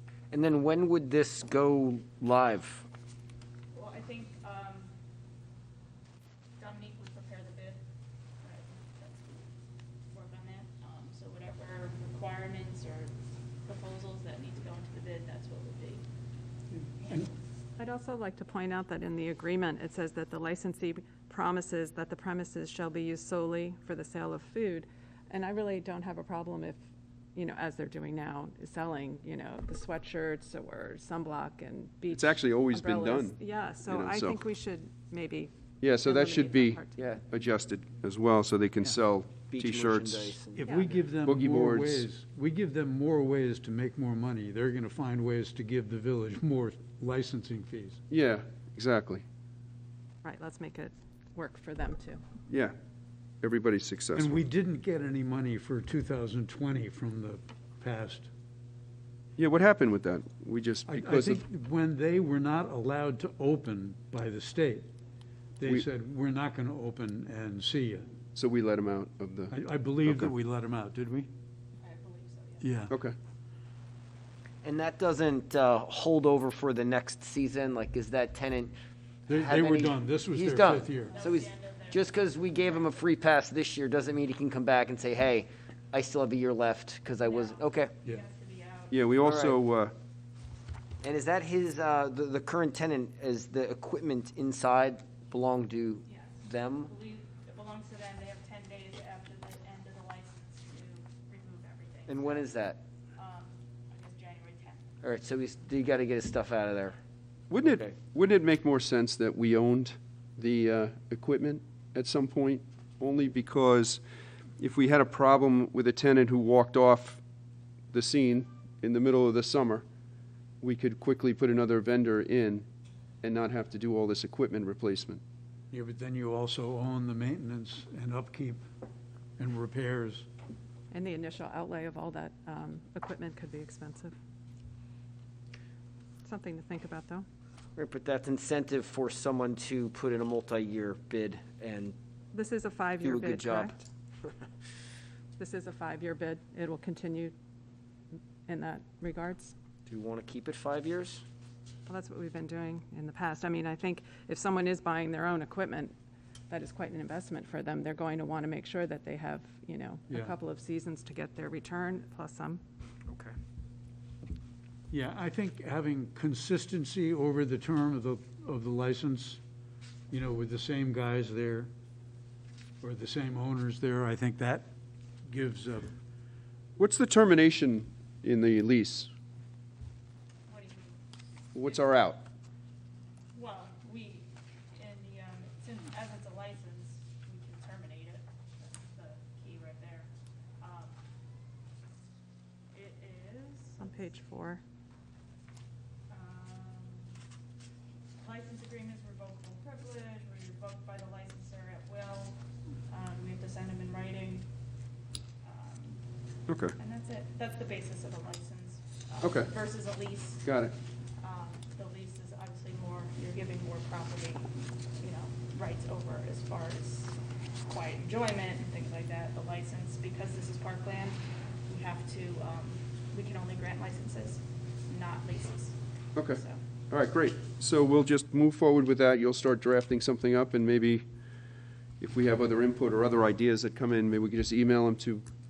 And then when would this go live? Well, I think um, Dominique would prepare the bid. uh, that's- Work on that. Um, So whatever requirements or proposals that need to go into the bid, that's what would be. I'd also like to point out that in the agreement, it says that the licensee promises that the premises shall be used solely for the sale of food. And I really don't have a problem if, you know, as they're doing now, selling, you know, the sweatshirts or sunblock and beach. It's actually always been umbrellas. done, Yeah, so you know, I so- think we should maybe. Yeah, so that should eliminate be that part. Yeah. adjusted as well, so they can Yeah. sell Beach T-shirts. merchandise and- If we Yeah. give them Boogie more boards. ways, we give them more ways to make more money, they're gonna find ways to give the village more licensing fees. Yeah, exactly. Right, let's make it work for them too. Yeah, everybody's And successful. we didn't get any money for 2020 from the past. Yeah, what happened with that? We just, I, I because think of, when they were not allowed to open by the state, they We- said, we're not gonna open and see you. so we let them out of the, I, I believe that Okay. we let them out, did we? I believe so, yes. Yeah. okay. And that doesn't uh, hold over for the next season? Like, is that tenant? They- have they were any- done. This was He's their done. fifth year. So he's, just because we gave him a free pass this year doesn't mean he can come back and say, hey, I still have a year left because I was, okay. Yeah. It has to be out. Yeah, we All right. also, uh, And is that his, uh, the, the current tenant, is the equipment inside belong to Yes. I them? believe it belongs to them. They have 10 days after the end of the license to remove everything. And when is that? Um, I guess January 10th. All right, so he's, you got to get his stuff out of there. wouldn't it, Okay. wouldn't it make more sense that we owned the uh, equipment at some point? Only because if we had a problem with a tenant who walked off the scene in the middle of the summer, we could quickly put another vendor in and not have to do all this equipment replacement. Yeah, but then you also own the maintenance and upkeep and repairs. And the initial outlay of all that um, equipment could be expensive. Something to think about, though. Right, but that's incentive for someone to put in a multi-year bid and This is a do five-year a good bid, job. correct? This is a five-year bid. It will continue in that regards. Do you want to keep it five years? Well, that's what we've been doing in the past. I mean, I think if someone is buying their own equipment, that is quite an investment for them. They're going to want to make sure that they have, you know, a Yeah. couple of seasons to get their return plus some. Okay. Yeah, I think having consistency over the term of the, of the license, you know, with the same guys there, or the same owners there, I think that gives a, What's the termination in the lease? What do you mean? What's our out? Well, we, in the, um, since, as it's a license, we can terminate it, that's the key right there. Um, It is, On page four, um, license agreements revocable privilege, were revoked by the licensor at will, um, we have to send them in writing. Um, Okay, And that's it, that's the basis of a license. um, Okay. Versus a lease. got it. Um, The lease is obviously more, you're giving more property, you know, rights over as far as quiet enjoyment and things like that. The license, because this is parkland, we have to, um, we can only grant licenses, not leases. Okay. So, All right, great. So we'll just move forward with that. You'll start drafting something up, and maybe if we have other input or other ideas that come in, maybe we can just email them to